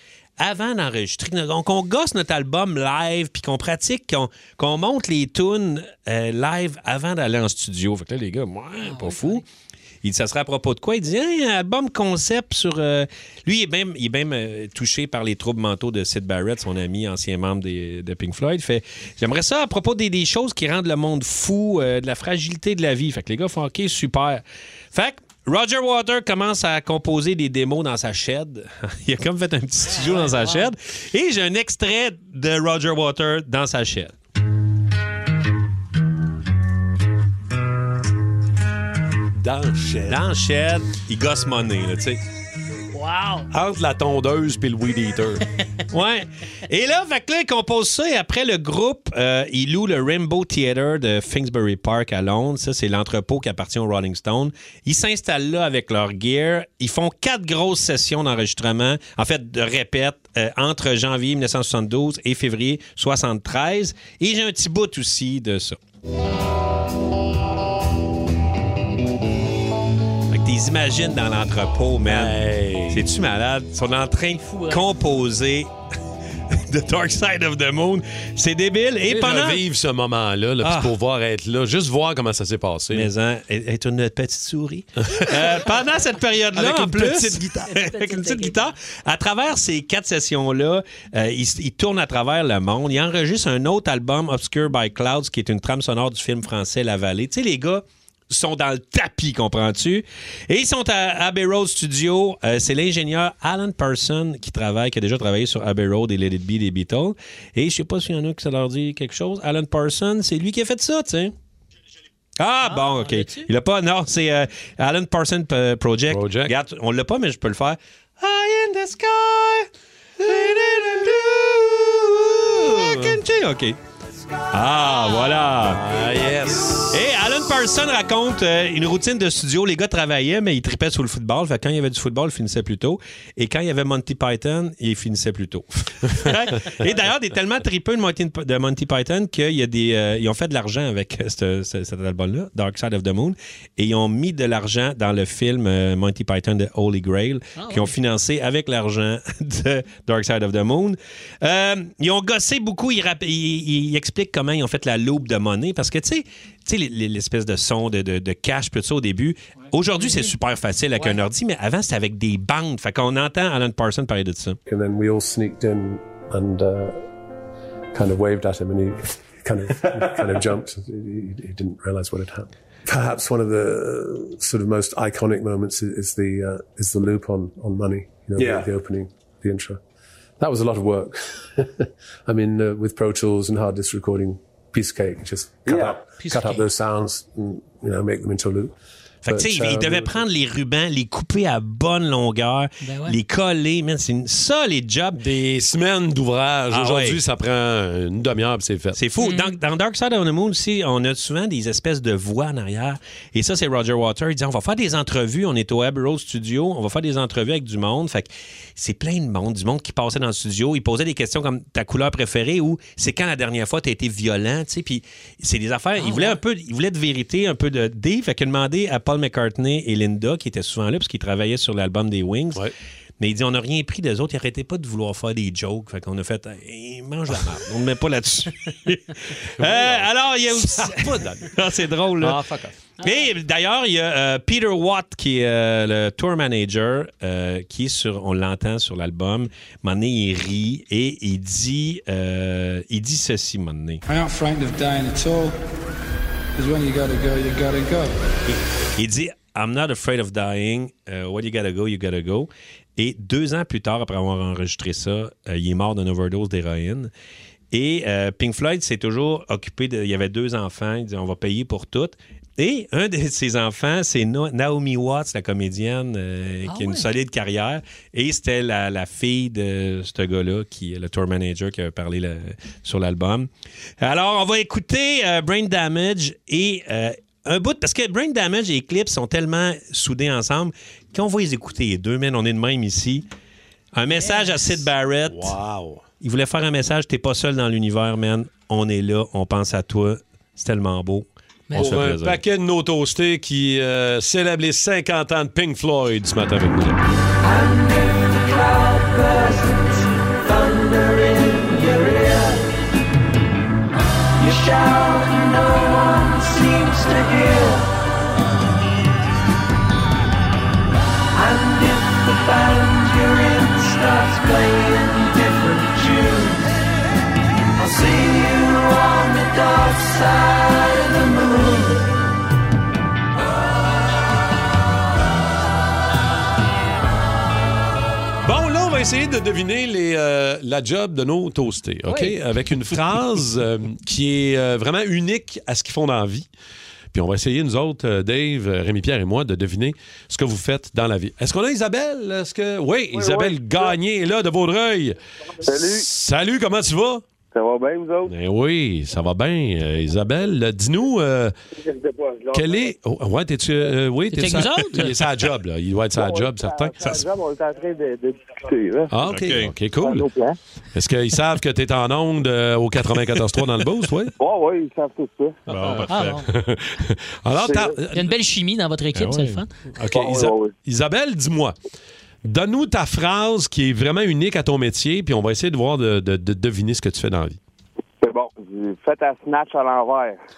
avant d'enregistrer. Donc, on gosse notre album live, puis qu'on pratique, qu'on qu'on monte les tunes euh, live avant d'aller en studio. Fait que là, les gars, moi, pas fou. Il dit, ça serait à propos de quoi? Il dit, Hein, un album concept sur... euh, Lui, il est même, il est même, euh, touché par les troubles mentaux de Sid Barrett, son ami, ancien membre des- de Pink Floyd. Fait, j'aimerais ça à propos des, des choses qui rendent le monde fou, euh, de la fragilité de la vie. Fait que les gars font, OK, super. Fait que Roger Water commence à composer des démos dans sa shed. Il a comme fait un petit studio dans sa shed. Et j'ai un extrait de Roger Water dans sa shed. Dans le shed. Dans la shed, il gosse money, là, tu sais. Wow! Entre la tondeuse puis le weed eater. ouais. Et là, fait que là, il compose ça et après le groupe, euh, il loue le Rainbow Theatre de Finsbury Park à Londres. Ça, c'est l'entrepôt qui appartient aux Rolling Stones. Ils s'installent là avec leur gear. Ils font quatre grosses sessions d'enregistrement, en fait, de répète, euh, entre janvier 1972 et février 73. Et j'ai un petit bout aussi de ça. Fait que t'es imagines dans l'entrepôt, man. C'est-tu malade? Ils sont en train de composer The Dark Side of the Moon. C'est débile. Et Et pendant... vivre ce moment-là, là, puis Ah. pouvoir être là, juste voir comment ça s'est passé. Mais hein, être une petite souris. Euh, pendant cette période-là, Avec en une plus, petite guitare. avec une petite guitare, à travers ces quatre sessions-là, euh, il, s- il tourne à travers le monde. Il enregistre un autre album, Obscure by Clouds, qui est une trame sonore du film français La Vallée. Tu sais, les gars sont dans le tapis, comprends-tu? Et ils sont à Abbey Road Studio. Euh, c'est l'ingénieur Alan Parson qui travaille, qui a déjà travaillé sur Abbey Road et Let It Be des Beatles. Et je sais pas s'il y en a qui ça leur dit quelque chose. Alan Parson, c'est lui qui a fait ça, tu sais. Ah, bon, OK. Il l'a pas. Non, c'est euh, Alan Parsons euh, Project. Regarde, on l'a pas, mais je peux le faire. High in the sky. OK. Ah, voilà. Ah, yes. Et Alan Mike Parson raconte euh, une routine de studio. Les gars travaillaient, mais ils tripaient sur le football. Fait que quand il y avait du football, ils finissaient plus tôt. Et quand il y avait Monty Python, ils finissaient plus tôt. Et d'ailleurs, des tellement tripeux de Monty, de Monty Python qu'ils y a des, euh, ils ont fait de l'argent avec euh, ce- ce- cet album-là, Dark Side of the Moon. Et ils ont mis de l'argent dans le film euh, Monty Python de Holy Grail, Ah qui ont ouais. financé avec l'argent de Dark Side of the Moon. Euh, ils ont gossé beaucoup. Ils, rap- ils- ils- ils expliquent comment ils ont fait la loupe de monnaie parce que, tu sais, tu sais, les- les- l'espèce de son de, de, de cash, tout ça au début. Aujourd'hui, c'est super facile avec un ordi, mais avant, c'était avec des bandes. Fait qu'on entend Alan Parsons parler de ça. And then we all sneaked in and uh, kind of waved at him, and he kind of kind of jumped. He, he didn't realise what had happened. Perhaps one of the uh, sort of most iconic moments is, is the uh, is the loop on on money. You know, Yeah. the, the opening, the intro. That was a lot of work. I mean, uh, with Pro Tools and hard disk recording, piece of cake. Just cut up, cut up those sounds, and you know, make them into a loop. Fait que, tu sais, But, il- il um, devait prendre les rubans, les couper à bonne longueur, Ben ouais. les coller. Man, c'est une- ça, les jobs. Des semaines d'ouvrage. Aujourd'hui, ça prend une demi-heure c'est fait. C'est fou. Dans, dans Dark Side of the Moon aussi, on a souvent des espèces de voix en arrière. Et ça, c'est Roger Water. Il dit on va faire des entrevues. On est au Abbey Road Studio. On va faire des entrevues avec du monde. Fait que c'est plein de monde. Du monde qui passait dans le studio. Ils posaient des questions comme ta couleur préférée ou c'est quand la dernière fois tu as été violent. tu sais. Puis c'est des affaires. il, voulait un peu, il voulait de vérité, un peu de D. Fait qu'il a demandé à Paul McCartney et Linda, qui étaient souvent là, parce qu'ils travaillaient sur l'album des Wings. Mais il dit, on n'a rien pris des autres. Ils n'arrêtaient pas de vouloir faire des jokes. Fait qu'on a fait, Hey, mange la merde. On ne met pas là-dessus. Euh, alors, il y a aussi. Ah, c'est drôle, là. Ah, fuck off. Mais d'ailleurs, il y a euh, Peter Watt, qui est euh, le tour manager, euh, qui est sur, on l'entend sur l'album. À un moment donné, il rit et il dit, euh, il dit ceci, à un moment donné. I aren't frightened of dying at all. Because when you gotta go, you gotta go. Il dit I'm not afraid of dying. Uh, what you gotta go, you gotta go. Et deux ans plus tard, après avoir enregistré ça, euh, il est mort d'une overdose d'héroïne. Et euh, Pink Floyd s'est toujours occupé de. Il y avait deux enfants. Il dit on va payer pour tout. Et un de ses enfants, c'est No- Naomi Watts, la comédienne, euh, qui a une solide carrière. Et c'était la, la fille de ce gars-là, qui est le tour manager qui a parlé le- sur l'album. Alors, on va écouter euh, Brain Damage et euh, un bout, parce que Brain Damage et Eclipse sont tellement soudés ensemble qu'on va les écouter les deux, man. On est de même ici. Un message à Sid Barrett. Wow. Il voulait faire un message t'es pas seul dans l'univers, man. On est là, on pense à toi. C'est tellement beau. on se Pour fait un plaisir. paquet de nos toastés qui euh, célèbre les 50 ans de Pink Floyd ce matin avec nous. Thunder in your ear. You shout and no one seems to hear. And if the band you're in starts playing different tunes, I'll see you on the dark side of the moon. Bon, là, on va essayer de deviner les, euh, la job de nos toastés, OK? Oui. Avec une phrase euh, qui est euh, vraiment unique à ce qu'ils font dans la vie. Puis on va essayer, nous autres, euh, Dave, euh, Rémi-Pierre et moi, de deviner ce que vous faites dans la vie. Est-ce qu'on a Isabelle? Est-ce que... Oui, Isabelle Gagné est là, de Vaudreuil. Salut. Salut, comment tu vas? Ça va bien, vous autres? Ben oui, ça va bien. Euh, Isabelle, euh, dis-nous, euh, Je sais pas, je quel est... oh, ouais, t'es-tu... euh, oui, T'es t'es... avec sa- nous autres? Il est sa job, là. Il doit être sa job, certain. Ça, ça, on est en train de, de discuter. Là. Ah, OK. OK, cool. Nos plans. Est-ce qu'ils savent que tu es en onde euh, au 94.3 dans le Beauce, oui? Ouais, ouais, ils savent tout ça. Bon, Ah, Alors, t'as- Il y a une belle chimie dans votre équipe, Ah c'est ouais. le fun. OK, Isa- Isabelle, dis-moi. Donne-nous ta phrase qui est vraiment unique à ton métier, puis on va essayer de voir de, de- de deviner ce que tu fais dans la vie. C'est bon. Faites un snatch à l'envers.